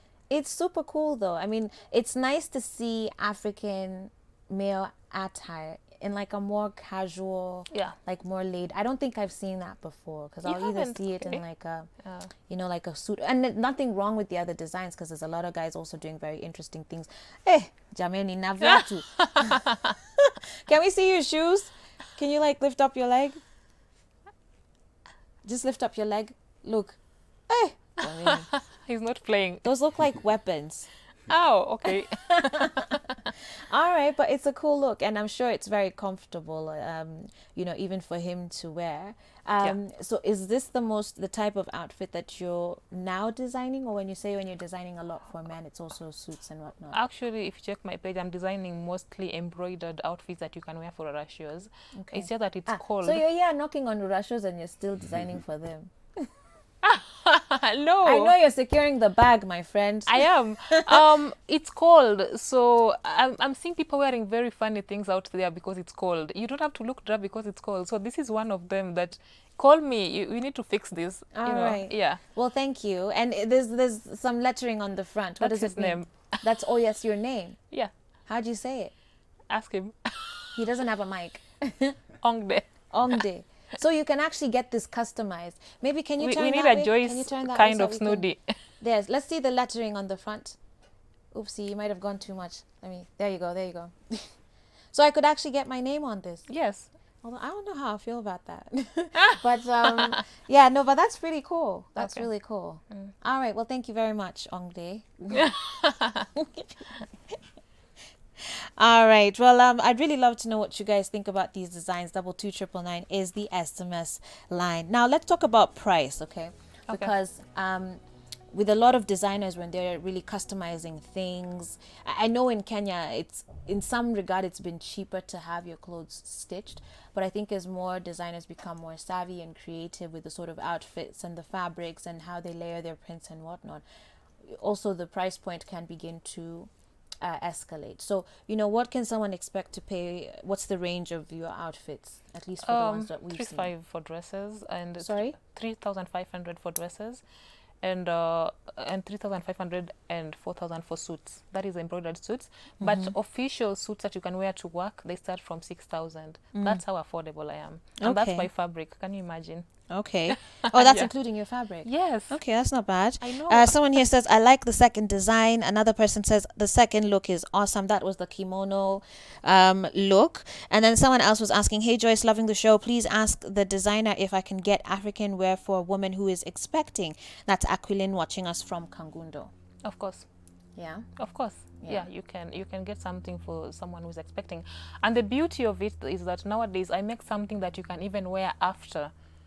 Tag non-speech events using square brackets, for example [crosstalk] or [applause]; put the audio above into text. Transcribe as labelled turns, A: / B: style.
A: It's super cool though. I mean, it's nice to see African male attire in like a more casual,
B: Yeah.
A: like more laid. I don't think I've seen that before because I'll either see it in like a,
B: Uh,
A: you know, like a suit. And nothing wrong with the other designs because there's a lot of guys also doing very interesting things. Eh, jameni na viatu. [laughs] Can we see your shoes? Can you like lift up your leg? Just lift up your leg. Look. Eh. [laughs]
B: he's not playing.
A: Those look like weapons. [laughs]
B: Oh, okay. [laughs]
A: All right, but it's a cool look, and I'm sure it's very comfortable. Um, you know, even for him to wear. Um, yeah. So, is this the most the type of outfit that you're now designing, or when you say when you're designing a lot for men, it's also suits and whatnot?
B: Actually, if you check my page, I'm designing mostly embroidered outfits that you can wear for Ruracios. Okay. It's just that it's
A: ah,
B: cold.
A: So you're here knocking on Ruracios and you're still designing [laughs] for them. [laughs]
B: no.
A: I know you're securing the bag, my friend.
B: I am. [laughs] um, it's cold, so I'm, I'm seeing people wearing very funny things out there because it's cold. You don't have to look drab because it's cold. So this is one of them that call me. You, we need to fix this.
A: All
B: you know?
A: right.
B: Yeah.
A: Well, thank you. And there's there's some lettering on the front. What
B: That's
A: does
B: his
A: it mean?
B: name. [laughs]
A: That's oh yes, your name.
B: Yeah.
A: How'd you say it?
B: Ask him.
A: He doesn't have a mic.
B: Ongde.
A: Ongde. So you can actually get this customized. Maybe can you
B: we,
A: turn
B: we need
A: that
B: a
A: way?
B: Joyce
A: kind
B: way of so snooty.
A: There's. Let's see the lettering on the front. Oopsie, you might have gone too much. Let me. There you go. There you go. [laughs] so I could actually get my name on this.
B: Yes.
A: Although I don't know how I feel about that. [laughs] [laughs] but um, yeah, no, but that's pretty cool. That's okay. really cool. Mm. All right. Well, thank you very much, Ongde. All right. Well, um, I'd really love to know what you guys think about these designs. Double two triple nine is the SMS line. Now let's talk about price, okay? okay. Because um, with a lot of designers when they're really customizing things, I know in Kenya it's in some regard it's been cheaper to have your clothes stitched, but I think as more designers become more savvy and creative with the sort of outfits and the fabrics and how they layer their prints and whatnot, also the price point can begin to uh, escalate. So, you know, what can someone expect to pay? What's the range of your outfits, at least for um, the ones that we've
B: three
A: seen?
B: five for dresses and
A: sorry,
B: three thousand five hundred for dresses, and uh, and 3,500 and 4,000 for suits. That is embroidered suits. Mm -hmm. But mm-hmm. official suits that you can wear to work, they start from 6,000. Mm. That's how affordable I am. And okay. that's my fabric. Can you imagine?
A: Okay. [laughs] Oh, that's yeah. including your fabric.
B: Yes.
A: Okay, that's not bad.
B: I know.
A: Uh, someone here says, I like the second design. Another person says, the second look is awesome. That was the kimono um, look. And then someone else was asking, Hey, Joyce, loving the show. Please ask the designer if I can get African wear for a woman who is expecting. That's Aquilin watching us from Kangundo.
B: Of course.
A: Yeah.
B: Of course. Yeah. yeah. you can you can get something for someone who's expecting. And the beauty of it is that nowadays I make something that you can even wear after